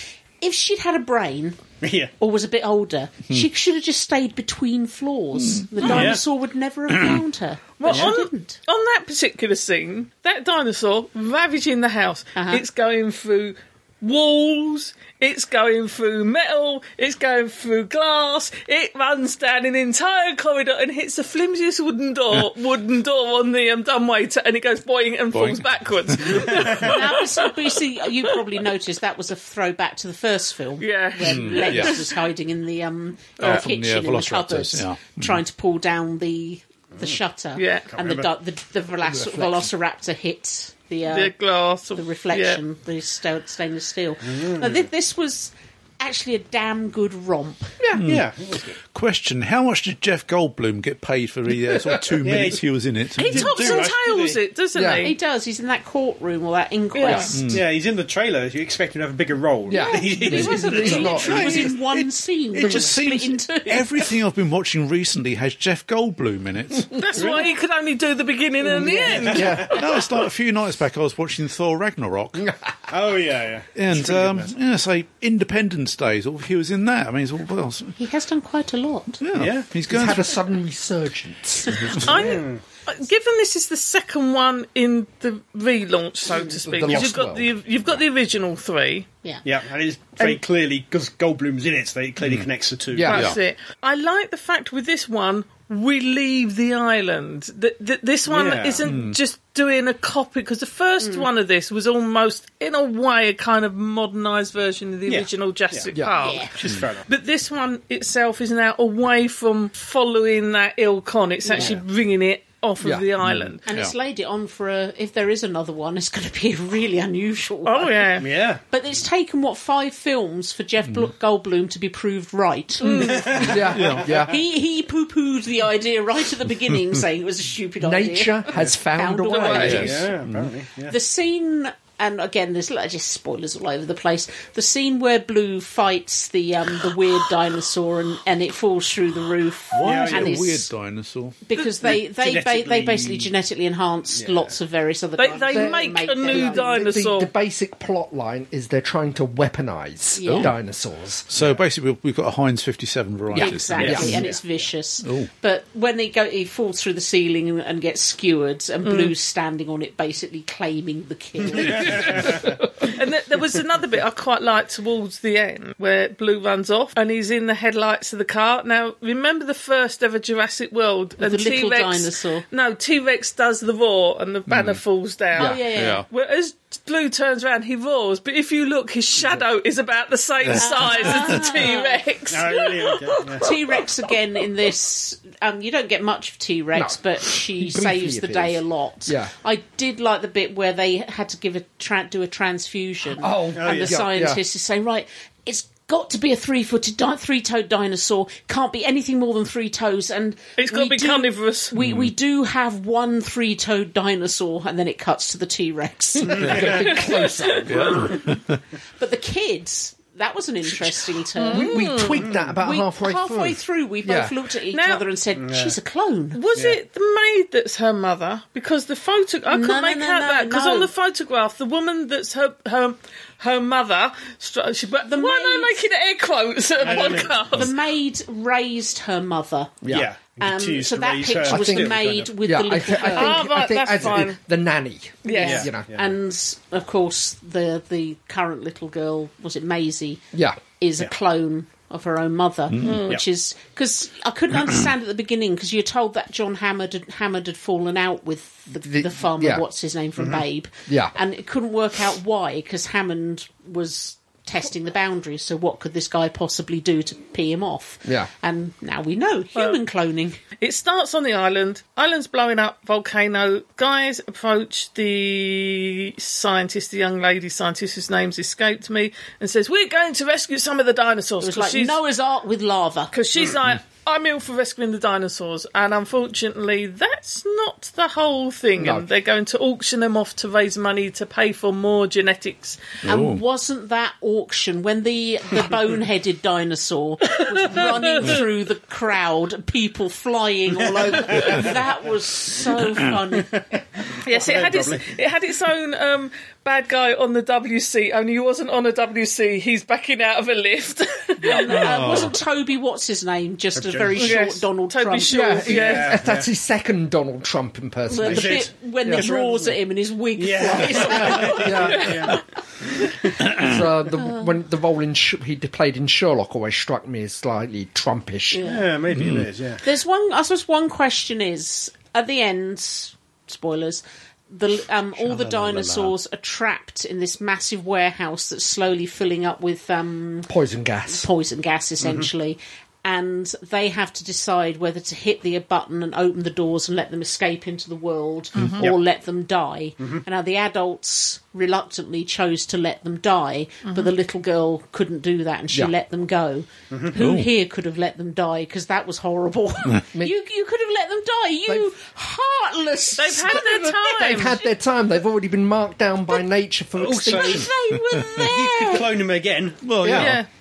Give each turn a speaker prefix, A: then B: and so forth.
A: If she'd had a brain,
B: Yeah.
A: or was a bit older,
C: Hmm.
A: she should have just stayed between floors. The dinosaur would never have found her. But she
D: on,
A: didn't.
D: on that particular scene, that dinosaur ravaging the house,
A: Uh-huh.
D: it's going through walls, it's going through metal, it's going through glass, it runs down an entire corridor and hits the flimsiest wooden door, wooden door on the um, dumbwaiter, and it goes boing and falls backwards.
A: Now, but see- but you see, you probably noticed that was a throwback to the first film.
D: Yeah.
A: When Lex was hiding in the um, in
E: Oh,
A: the
E: from the,
A: kitchen
E: uh,
A: in the
E: Velociraptors,
A: cupboards,
E: yeah. Mm.
A: trying to pull down the the shutter.
D: Yeah.
A: and the, du- the the velas- Velociraptor hits the uh,
D: the glass,
A: the reflection, the sta- stainless steel.
E: Mm.
A: Now, thi- this was actually a damn good romp.
B: Yeah.
E: Question: How much did Jeff Goldblum get paid for the uh, sort of two minutes he was in it?
D: He tops and
B: much, did
D: tails
B: he?
D: it, doesn't
C: Yeah.
A: He
D: he?
A: does. He's in that courtroom or that
B: Yeah.
A: inquest.
B: Yeah, he's in the trailer. You expect him to have a bigger role.
C: Yeah.
E: Mm.
A: He wasn't.
C: He's
A: He
C: not.
A: literally was in one
E: It-
A: scene.
E: It just
A: split
E: seems
A: into
E: everything I've been watching recently has Jeff Goldblum in it.
D: That's why he could only do the beginning and the end.
E: no, it's like a few nights back I was watching Thor Ragnarok,
B: Oh, yeah, yeah.
E: and um, yeah, say Independence Day. so He was in that. I mean, it's all well, so-
A: He has done quite a lot.
E: yeah,
B: Yeah.
E: he's
C: He's
E: going.
C: had
E: through-
C: a sudden resurgence.
D: I'm, uh, given this is the second one in the relaunch, so to
C: the
D: speak, 'cause
C: Lost
D: you've got
C: World.
D: the you've got the original three.
A: Yeah.
B: Yeah, and it's very clearly because Goldblum's in it, so it clearly connects the two.
C: Yeah.
D: That's it. I like the fact with this one we leave the island. Th- th- this one
B: Yeah.
D: isn't just doing a copy because the first
C: Hmm.
D: one of this was almost, in a way, a kind of modernised version of the
B: Yeah.
D: original Jurassic
C: Yeah.
D: Park.
A: Yeah.
B: Which is fair enough.
D: But this one itself is now away from following that ill con. It's actually bringing it off
C: Yeah. Hmm.
D: of the island.
A: And it's
E: Yeah.
A: laid it on for a. If there is another one, it's going to be a really unusual one.
D: Oh yeah.
B: Yeah.
A: But it's taken, what, five films for Jeff Bl-
E: Mm-hmm.
A: Goldblum to be proved right?
D: Mm.
C: yeah, yeah.
A: He, he poo pooed the idea right at the beginning, saying it was a stupid idea.
C: Nature has found, a way.
A: way.
B: Yeah, apparently. Yeah.
A: The scene, and again, there's like, just spoilers all over the place. The scene where Blue fights the um, the weird dinosaur and, and it falls through the roof.
E: Why is
B: Yeah,
A: and
E: it a
A: it's-
E: weird dinosaur?
A: Because they they, ba- they
B: Genetically-
A: basically genetically enhanced lots of various other.
D: They-
A: dinosaurs.
D: they
A: and
D: make a
A: their
D: new
A: own.
D: di-
C: The- The,
D: Dinosaur.
C: the basic plot line is they're trying to weaponize
A: Yeah.
C: dinosaurs.
E: So basically, we've- we've got a Heinz 57 variety.
A: Exactly,
C: Yeah.
A: and it's vicious. But when they go, he falls through the ceiling and, and gets skewered,
D: Mm.
A: and Blue's standing on it, basically claiming the kill.
D: And there, there was another bit I quite liked towards the end where Blue runs off and he's in the headlights of the car. Now, remember the first ever Jurassic World and
A: the little dinosaur.
D: No, T Rex does the roar and the banner falls down.
A: Oh yeah, yeah.
D: Whereas Blue turns around, he roars, but if you look, his shadow is about the same size
A: Ah.
D: as the T Rex.
B: Oh, really? Okay, yeah.
A: T Rex again in this. Um, you don't get much of T Rex, but she
C: briefly
A: saves the day a
C: appears.
A: lot.
C: Yeah.
A: I did like the bit where they had to give a tra- do a transfusion.
C: Oh,
A: and
C: oh,
A: the
C: yeah.
A: scientist
C: Yeah.
A: is saying, right, it's got to be a three-footed, di- three-toed dinosaur. Can't be anything more than three toes, and
D: It's got to
A: we
D: be
A: do-
D: carnivorous.
A: We, we
C: Mm.
A: do have one three toed dinosaur, and then it cuts to the T Rex.
C: Closer.
A: But the kids, That was an interesting turn.
C: We, we tweaked that about
A: We-
C: Mm. halfway, through.
A: through, we both
C: Yeah.
A: looked at each
D: Now-
A: other and said, "She's a clone."
D: Was it the maid that's her mother? Because the photo I couldn't
A: No, no,
D: make
A: no,
D: out
A: no,
D: that because
A: no.
D: on the photograph, the woman that's her her her mother. str- She, but
A: The
D: why am I
A: maid-
D: making air quotes at a
A: The
D: podcast?
A: maid raised her mother.
B: Yeah.
A: Um,
B: She used
A: so
B: to
A: that
B: raise
A: picture
B: her
A: was
B: still,
A: the
B: kind
A: maid
B: of.
A: with
C: Yeah,
A: the
C: I,
A: little
C: th- I think,
A: girl.
D: Ah,
C: I
D: right,
C: think
D: that's
C: as it is,
D: fine.
C: the nanny.
D: Yes.
C: You know. Yeah.
A: and of course, the the current little girl was it Maisie? is a clone of her own mother, which
C: Mm-hmm.
B: Yeah.
A: is because I couldn't understand at the beginning because you're told that John Hammond had, Hammond had fallen out with the, the,
C: The-
A: farmer,
C: yeah. Mm-hmm.
A: what's his name from Babe,
C: Yeah.
A: and it couldn't work out why because Hammond was testing the boundaries. So what could this guy possibly do to pee him off?
C: Yeah.
A: and now we know human cloning.
D: It starts on the island. Island's blowing up. Volcano. Guys approach the scientist, the young lady scientist whose name's escaped me, and says, "We're going to rescue some of the dinosaurs."
A: It was
D: 'cause
A: like
D: she's-
A: Noah's Ark with lava.
D: because she's like, I'm ill for rescuing the dinosaurs, and unfortunately, that's not the whole thing.
C: No.
D: And they're going to auction them off to raise money to pay for more genetics.
A: And wasn't that auction when the, the bone-headed dinosaur was running through the crowd, people flying all over? That was so funny.
D: Yes, it had its it had its own um, bad guy on the WC. Only he wasn't on a WC. He's backing out of a lift.
A: And, uh, wasn't Toby what's his name just a very short
D: Yes,
A: Donald
D: Toby
A: Trump?
D: Short.
C: Yeah,
A: uh,
C: he-
D: Yeah.
C: that's his second Donald Trump
A: The, the
C: impersonation.
A: bit when he roars at him and his wig flies.
C: yeah. It's, uh, the, when the role in Sh- he played in Sherlock always struck me as slightly Trumpish.
B: Yeah, maybe it is, yeah.
A: There's one. I suppose one question is at the end. Spoilers. The um, all the dinosaurs are trapped in this massive warehouse that's slowly filling up with um,
C: Poison gas.
A: poison gas
D: Mm-hmm.
A: essentially. And they have to decide whether to hit the button and open the doors and let them escape into the world
D: Mm-hmm.
A: or let them die. And now the adults reluctantly chose to let them die, but the
D: Mm-hmm.
A: little girl couldn't do that and she
C: Yeah.
A: let them go. Who here could have let them die? Because that was horrible. you, you could have let them die. You heartless.
D: They've had their time.
C: They've had their time. They've already been marked down by nature for
B: Also-
C: extinction.
A: They were there.
B: Clone him again. Well,
C: yeah.
D: yeah.